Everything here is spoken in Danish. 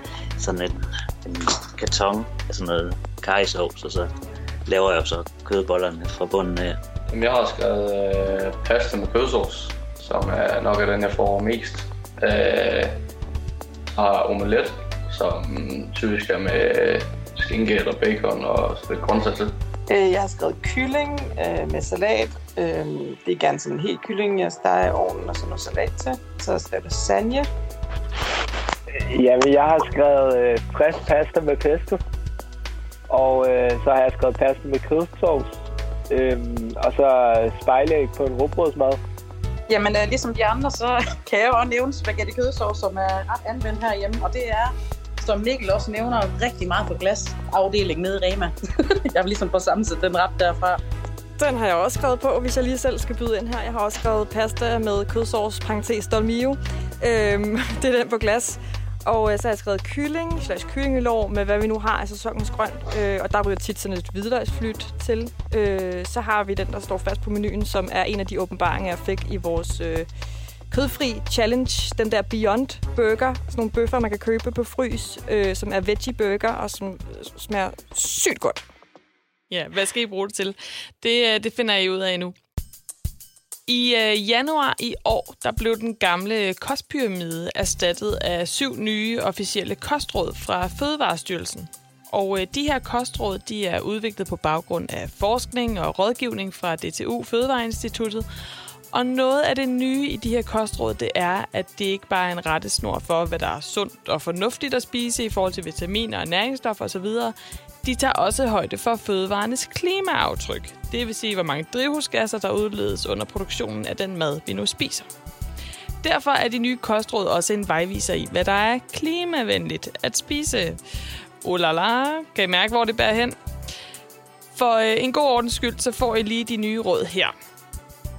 sådan en, en karton af sådan noget kajsovs, og så laver jeg så kødbollerne fra bunden af. Jamen, jeg har skrevet øh, pasta med kødsovs, som er nok af den, jeg får mest. Øh, har omelet, som typisk er med skinke eller bacon og lidt grøntsager til. Øh, Jeg har skrevet kylling øh, med salat. Øh, det er gerne sådan en helt kylling, jeg steger i ovnen og så noget salat til. Så har jeg skrevet lasagne. Jamen, jeg har skrevet øh, frisk pasta med pesto. Og øh, så har jeg skrevet pasta med kødsovs. Øhm, og så spejlæg på en råbrødsmad. Jamen, øh, ligesom de andre, så kan jeg jo også nævne spaghetti kødsovs, som er ret anvendt herhjemme. Og det er, som Mikkel også nævner, rigtig meget på glasafdelingen nede i Rema. jeg vil ligesom få sammensat den ret derfra. Den har jeg også skrevet på, hvis jeg lige selv skal byde ind her. Jeg har også skrevet pasta med kødsovs, parentes dolmio. Øhm, det er den på glas. Og øh, så har jeg skrevet kylling, slags kyllingelår med hvad vi nu har af sæsonens grønt. Øh, og der ryger tit sådan et hvidløgsflyt til. Øh, så har vi den, der står fast på menuen, som er en af de åbenbaringer, jeg fik i vores øh, kødfri challenge. Den der Beyond Burger. Sådan nogle bøffer, man kan købe på frys, øh, som er veggie burger og som øh, smager sygt godt. Ja, hvad skal I bruge det til? Det, øh, det finder I ud af nu. I øh, januar i år, der blev den gamle kostpyramide erstattet af syv nye officielle kostråd fra Fødevarestyrelsen. Og øh, de her kostråd, de er udviklet på baggrund af forskning og rådgivning fra DTU Fødevareinstituttet. Og noget af det nye i de her kostråd, det er, at det ikke bare er en rettesnor for, hvad der er sundt og fornuftigt at spise i forhold til vitaminer og næringsstoffer osv. De tager også højde for fødevarenes klimaaftryk. Det vil sige, hvor mange drivhusgasser, der udledes under produktionen af den mad, vi nu spiser. Derfor er de nye kostråd også en vejviser i, hvad der er klimavenligt at spise. Oh la la, kan I mærke, hvor det bærer hen? For øh, en god ordens skyld, så får I lige de nye råd her.